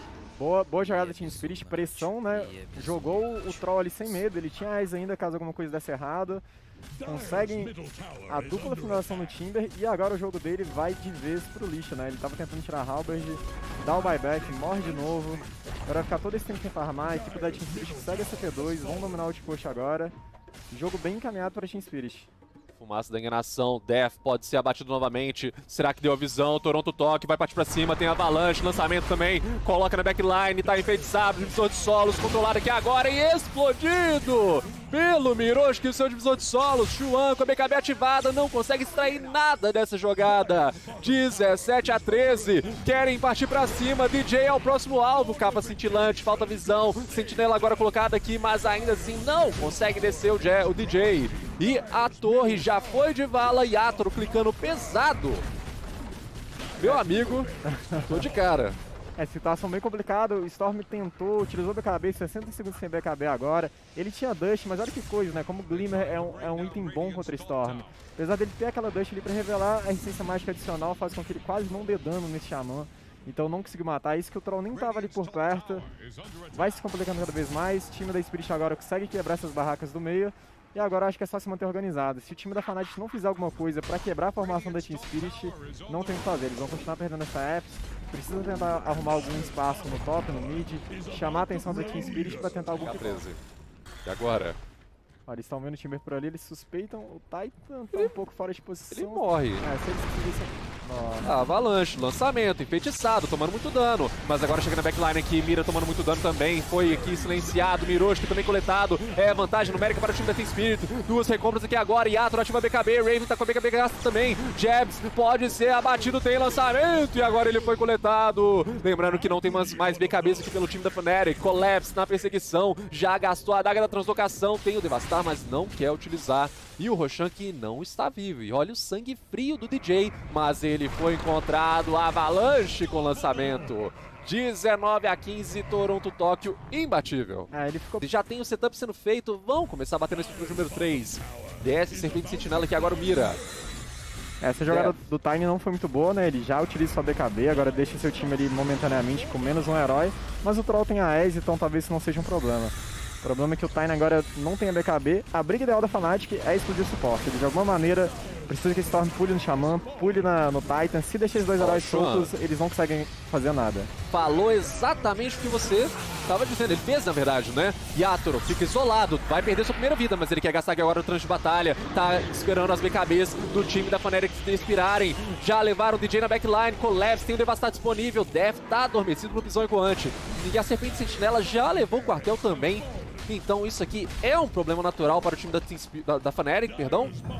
Boa, boa jogada Team Spirit, pressão, né? Jogou o Troll ali sem medo, ele tinha Eyes ainda caso alguma coisa desse errado. Conseguem a dupla finalização no Timber e agora o jogo dele vai de vez pro lixo, né? Ele tava tentando tirar a Halberd, dá o buyback, morre de novo. Agora vai ficar todo esse tempo sem farmar, a equipe da Team Spirit consegue a CT2, vão dominar o outpost agora. Jogo bem encaminhado para Team Spirit. Fumaça da enganação, Def pode ser abatido novamente. Será que deu a visão? Toronto toque, vai partir pra cima, tem avalanche, lançamento também. Coloca na backline, tá enfeitiçado, divisor de solos, controlado aqui agora e explodido! Pelo Miroshi, seu divisor de solos, Chuan com a BKB ativada, não consegue extrair nada dessa jogada. 17 a 13, querem partir pra cima, DJ é o próximo alvo, capa cintilante, falta visão, sentinela agora colocada aqui, mas ainda assim não consegue descer o, o DJ. E a torre já foi de vala, Yatoro clicando pesado. Meu amigo, tô de cara. É, situação bem complicada. O Storm tentou, utilizou o BKB, 60 segundos sem BKB agora. Ele tinha Dust, mas olha que coisa, né? Como Glimmer é um, é um item bom contra Storm. Apesar dele ter aquela Dust ali pra revelar a resistência mágica adicional, faz com que ele quase não dê dano nesse Xamã. Então não conseguiu matar. Isso que o Troll nem tava ali por perto. Vai se complicando cada vez mais. O time da Spirit agora consegue quebrar essas barracas do meio. E agora acho que é só se manter organizado. Se o time da Fnatic não fizer alguma coisa pra quebrar a formação da Team Spirit, não tem o que fazer. Eles vão continuar perdendo essa apps. Precisa tentar arrumar algum espaço no top, no mid, chamar a atenção da Team Spirit pra tentar algum K13. E agora? Olha, eles estão vendo o Timber por ali, eles suspeitam. O Titan tá um pouco fora de posição. Ele morre. É, se eles. Nossa. Avalanche, lançamento, enfeitiçado, tomando muito dano. Mas agora chega na backline aqui, Mira tomando muito dano também. Foi aqui silenciado, Miroshi também coletado. É vantagem numérica para o time da Team Spirit. Duas recompras aqui agora. Yato ativa a BKB, Raven tá com a BKB gasta também. Jabs pode ser abatido, tem lançamento. E agora ele foi coletado. Lembrando que não tem mais, BKBs aqui pelo time da Fnatic. Collapse na perseguição. Já gastou a adaga da translocação. Tem o Mas não quer utilizar. E o Roshan que não está vivo. E olha o sangue frio do DJ. Mas ele foi encontrado. Avalanche com lançamento. 19 a 15, Toronto, Tóquio, imbatível. É, ele ficou... Já tem o setup sendo feito, vão começar a bater nesse estrutura número 3. Desce Serpente Sentinela que agora o mira. Essa jogada do Tiny não foi muito boa, né? Ele já utiliza sua BKB, agora deixa seu time ali momentaneamente com menos um herói. Mas o Troll tem a Ez, então talvez isso não seja um problema. O problema é que o Tiny agora não tem a BKB. A briga ideal da Fnatic é explodir suporte. Ele de alguma maneira precisa que Storm pule no Xamã, pule na, no Titan. Se deixar esses dois heróis soltos, eles não conseguem fazer nada. Falou exatamente o que você estava dizendo. Ele fez, na verdade, né? Yatoro fica isolado, vai perder sua primeira vida, mas ele quer gastar agora o trans de batalha. Tá esperando as BKBs do time da Fnatic se inspirarem. Já levaram o DJ na backline, Collapse, tem o Devastar disponível. Def tá adormecido no pisão ecoante. E a Serpente Sentinela já levou o quartel também. Então isso aqui é um problema natural para o time da, da, da Fnatic, perdão.